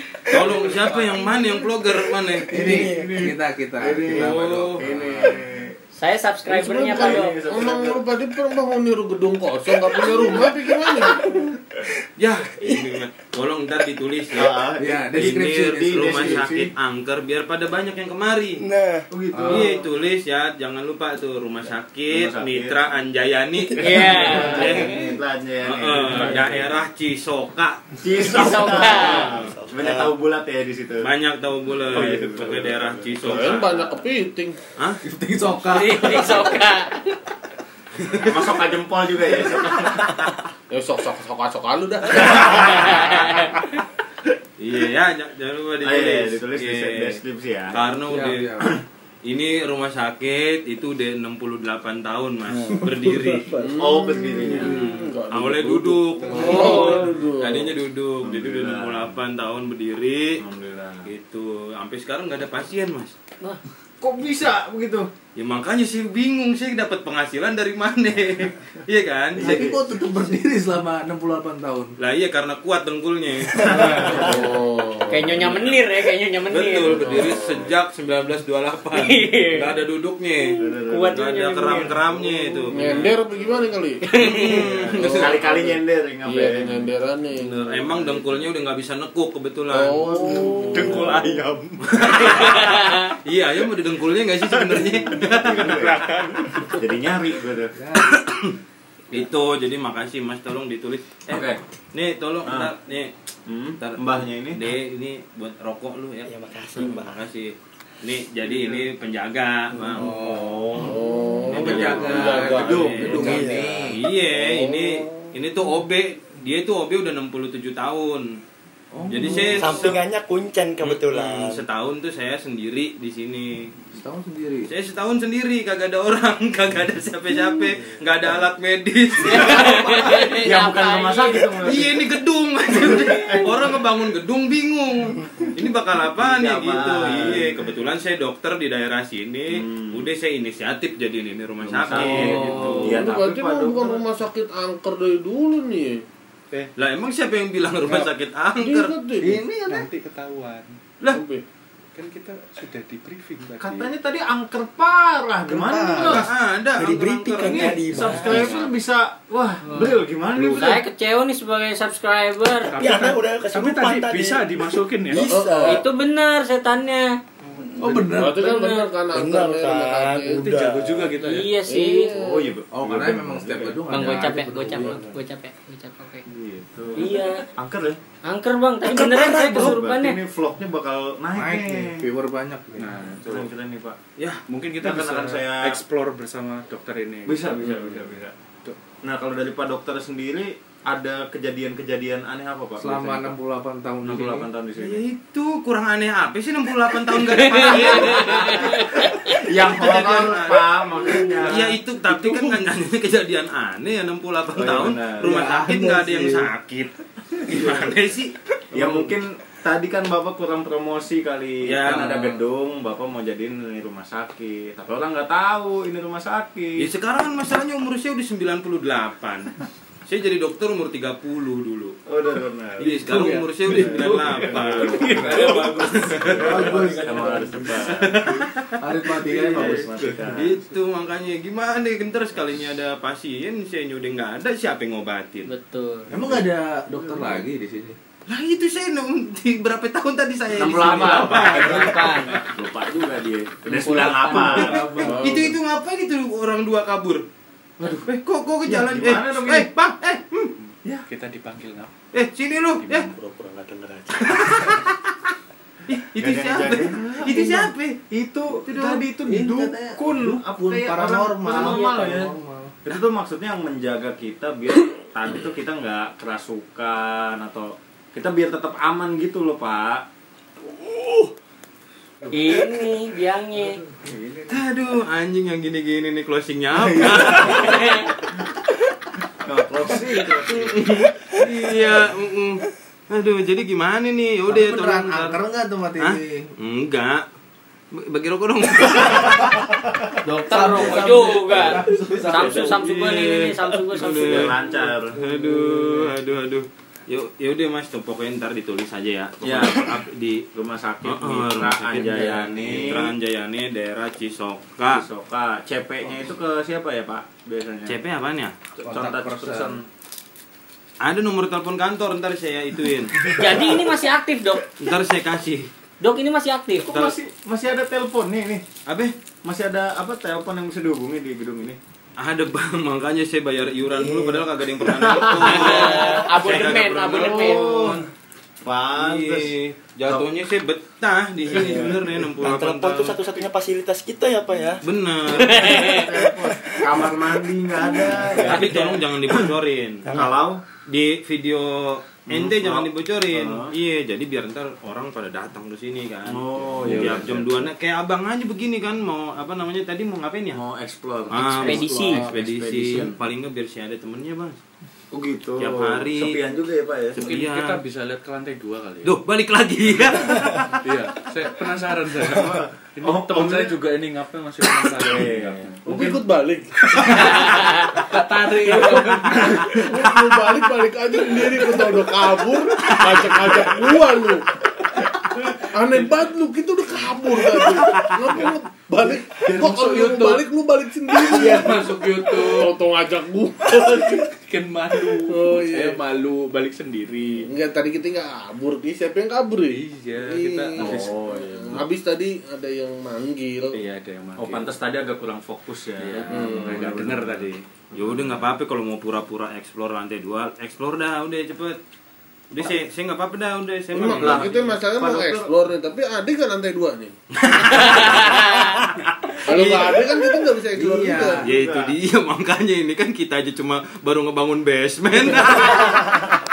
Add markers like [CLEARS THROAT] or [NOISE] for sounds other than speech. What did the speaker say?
Tolong siapa yang mana yang vlogger eh? mana? Ini kita kita. kita, Padok. Oh. Saya subscribernya Pak Dok. Emang lu tadi pernah mau niru gedung kosong, nggak punya rumah, apa gimana? Ya, ini mah. tolong ntar ditulis ya. Ah, Ya, deskripsi Ini rumah deskripsi. sakit angker biar pada banyak yang kemari. Nah, oh gitu. Iya tulis ya, jangan lupa tuh rumah Iya. sakit, Rumah sakit. Mitra Anjayani. Iya. Ini telanjang ya nih. Heeh, daerah Cisoka. Cisoka. Cisoka. Banyak tahu bulat ya di situ. Banyak tahu boleh Oh, iya. ke daerah Soalnya Cisoka. banyak kepiting. Hah? Ting soka. Cisoka. Masuk ke jempol juga ya. Ya sok sok sok sok lu dah. Iya ya, j- jangan lupa Ah, iya, ditulis ditulis. di Iya. deskripsi ya. Karena Iya, udah iya. [CLEARS THROAT] ini rumah sakit itu udah 68 tahun, Mas, berdiri. Oh, berdirinya. Awalnya duduk. Oh, duduk. Tadinya duduk, jadi udah 68 tahun berdiri. Alhamdulillah. Gitu. Sampai sekarang nggak ada pasien, Mas. Wah, kok bisa begitu Ya makanya sih bingung sih dapat penghasilan dari mana. iya kan? Tapi kok tetap berdiri selama 68 tahun? Lah iya karena kuat dengkulnya. Oh. Kayak nyonya menir ya, kayak nyonya menir. Betul, [LAUGHS] berdiri sejak 1928. Gak ada duduknya. Kuat Gak ada nyonya menir. keram-keramnya itu. Nyender apa gimana kali? kali-kali Iya. nyender Iya, ada ngapain nyenderan nih. Bener, Emang dengkulnya udah nggak bisa nekuk kebetulan. Oh. dengkul ayam Iya, ayam udah dengkulnya nggak sih sebenarnya? [LAUGHS] [LAUGHS] jadi nyari gue tuh itu jadi makasih Mas tolong ditulis. Eh, Oke. Nih tolong Ah. ntar, nih Hmm, Ntar. mbahnya ini Deh, Eh, ini buat rokok lu ya. Ya makasih mbak. Makasih. Nih jadi Iya. ini penjaga. Nah, Oh. Oh. Ini penjaga. gedung, Iya. gedung ini. Iya, ini Oh. ini tuh OB. Dia tuh OB udah 67 tahun. Jadi Oh, saya Sampingannya kuncen kebetulan. Mm, setahun tuh saya sendiri di sini. Setahun sendiri. Saya setahun sendiri, kagak ada orang, [LAUGHS] kagak ada siapa-siapa, nggak ada alat [LAUGHS] medis. ya bukan rumah sakit dong, Iya ini gedung [LAUGHS] Orang ngebangun gedung bingung Ini bakal apaan ya Ini gitu apaan? Iya kebetulan saya dokter di daerah sini Udah saya inisiatif jadiin ini rumah, Hmm. Rumah sakit, sakit. gitu Iya, Itu tapi berarti Pak mah bukan Dokter- rumah sakit angker dari dulu nih. Lah emang siapa yang bilang Iya. rumah sakit angker? Diinget deh. Ini nanti ketahuan. Lah Oke. Kan kita sudah di briefing tadi. katanya tadi angker parah Iya. gimana nih Bro? nggak ada Dari Britik angker-angker kan ini. tadi. subscriber bisa wah Bril gimana nih Bril Saya kecewa nih sebagai subscriber. Tapi Ya, kan- Anda udah tapi kesurupan tadi, tadi. bisa dimasukin ya. Bisa. Itu benar setannya. Oh benar. Berarti kan benar kan angker Benar dari rumah kan? sakit. Itu Udah. jago juga kita ya. Iya sih. Iya. oh iya Bro. Oh, karena memang setiap gedung Bang ada gocap ya, tipe gocap, dua. gocap ya, gocap oke. gitu Iya, angker ya angker bang. Tadi Kan beneran saya Berarti kesurupannya. ini vlognya bakal naik, ya. Naik nih, nih viewer banyak nih. Nah, itu. keren keren nih pak Ya, mungkin kita Akan- bisa akan saya- explore bersama dokter ini. bisa bisa bisa bisa nah kalau dari pak dokter sendiri ada kejadian-kejadian aneh apa pak Selama Biasanya, 68 Pak? tahun di sini. 68 tahun di sini Ya itu kurang aneh apa sih 68 tahun [LAUGHS] gak ada pakai yang horor Kejadian aneh. pak makanya Ya itu tapi kan kan kejadian aneh ya 68 Oh, iya, tahun benar. rumah Ya, sakit aneh nggak ada yang sih. sakit. Gimana sih? ya mungkin tadi kan bapak kurang promosi kali Ya. kan ada gedung bapak mau jadiin ini rumah sakit tapi orang nggak tahu ini rumah Ya sakit sekarang kan masalahnya umur saya udah 98. Saya jadi dokter umur 30 dulu. udah Oh, benar Jadi sekarang ya? umur saya udah 98. Bagus. emang harus cepat Arif Mati Iya, kan bagus bagus. banget Itu Gitu, makanya gimana ntar sekalinya ada pasien saya udah nggak ada siapa yang ngobatin. Betul. Emang gak ada dokter lagi di sini? Lah itu saya enam- di berapa tahun tadi saya di enam sini? Kesurupan. lupa juga dia udah sembilan delapan Eh, itu itu ngapain itu orang dua kabur? Waduh, eh kok kok ke Ya, jalan eh, gimana dong ini? eh, Bang, eh, hmm, Ya, Kita dipanggil nggak? eh sini lu, eh Pura-pura nggak denger aja. Ih, Gak itu ada yang siapa? jadi. Itu siapa? Eh, itu doang. tadi itu Iya, dukun Dukun kayak orang paranormal. paranormal Iya, ya paranormal. itu tuh maksudnya yang menjaga kita biar tadi tuh kita nggak kerasukan atau kita biar tetap aman gitu loh pak Ini biangnya. Aduh, anjing yang gini-gini nih closingnya apa? nggak proksi iya, mm-mm. aduh, jadi gimana nih? Eh, Yaudah, Tapi beneran tolong ntar. angker nggak tuh mati Hah? ini? Enggak. B- Bagi rokok dong. Dokter rokok juga. Samsu, samsu gue nih, nih, samsu gue, samsu biar gue. lancar aduh, aduh, aduh. Yuk, yaudah mas, tuh pokoknya ntar ditulis aja ya. Pokoknya up- di rumah sakit Oh, oh, Mitra Rumah Sakit Anjayani Mitra Anjayani, daerah Cisoka. Soka CP-nya itu ke siapa ya pak biasanya CP apaan ya? contact person Ada nomor telepon kantor, ntar saya ituin. Jadi ini masih aktif dok. Ntar saya kasih. Dok ini masih aktif. kok masih masih ada telepon nih nih Apa? masih ada apa telepon yang bisa dihubungi di gedung ini Ada bang, [LAUGHS] makanya saya bayar iuran dulu padahal kagak ada yang pernah nelpon. Abodemen, abodemen. pantes [LAUGHS] Iya, Jatuhnya saya betah di sini sebenarnya 68 Nah, telepon tuh tahun. satu-satunya fasilitas kita ya pak ya. Bener. kamar mandi nggak ada ya. Tapi tolong jangan dibocorin. kalau Di video ente Hmm, jangan oh. dibocorin. Oh. Iya, jadi biar ntar orang pada datang ke sini kan. Oh, iya, iya. iya. jam 2 nah, kayak abang aja begini kan mau apa namanya tadi mau ngapain ya? mau explore Ah, Ekspedisi. ekspedisi. Expedition. Paling nggak biar si ada temennya bang. Oh gitu. Tiap hari. Sepian juga ya Pak ya. Mungkin Iya. kita bisa lihat ke lantai dua kali ya. Duh, balik lagi [LAUGHS] ya. Iya, saya penasaran saya. Ini Oh, teman omnya- saya juga ini ngapnya masih penasaran. Iya, iya, iya. Mungkin ikut balik. [LAUGHS] Tertarik. Oh, Lu balik balik aja sendiri gua tau udah kabur, ngajak-ngajak gua lu. Aneh banget lu, kita udah kabur tadi. Ngapain lu balik? Kok kalau lu mau balik lu balik sendiri ya? Masuk YouTube, Toto ngajak gua. bikin malu. Oh, Saya iya. malu balik sendiri. Enggak, tadi kita nggak kabur nih. Siapa yang kabur ya? Iya, kita Ih. habis. Oh iya. Habis tadi ada yang manggil. Iya, ada yang mati. Oh pantas tadi agak kurang fokus ya. Iya, Hmm. enggak dengar tadi. Ya udah nggak apa-apa kalau mau pura-pura explore lantai dua, explore dah udah cepet. Udah saya saya nggak apa-apa dah udah saya Emang mau- kita masalahnya mau Pak dokter- explore nih, tapi ada kan lantai dua nih. Kalau nggak ada kan kita nggak bisa explore Iya. juga. Ya itu dia [LAUGHS] makanya ini kan kita aja [LAUGHS] cuma baru ngebangun basement.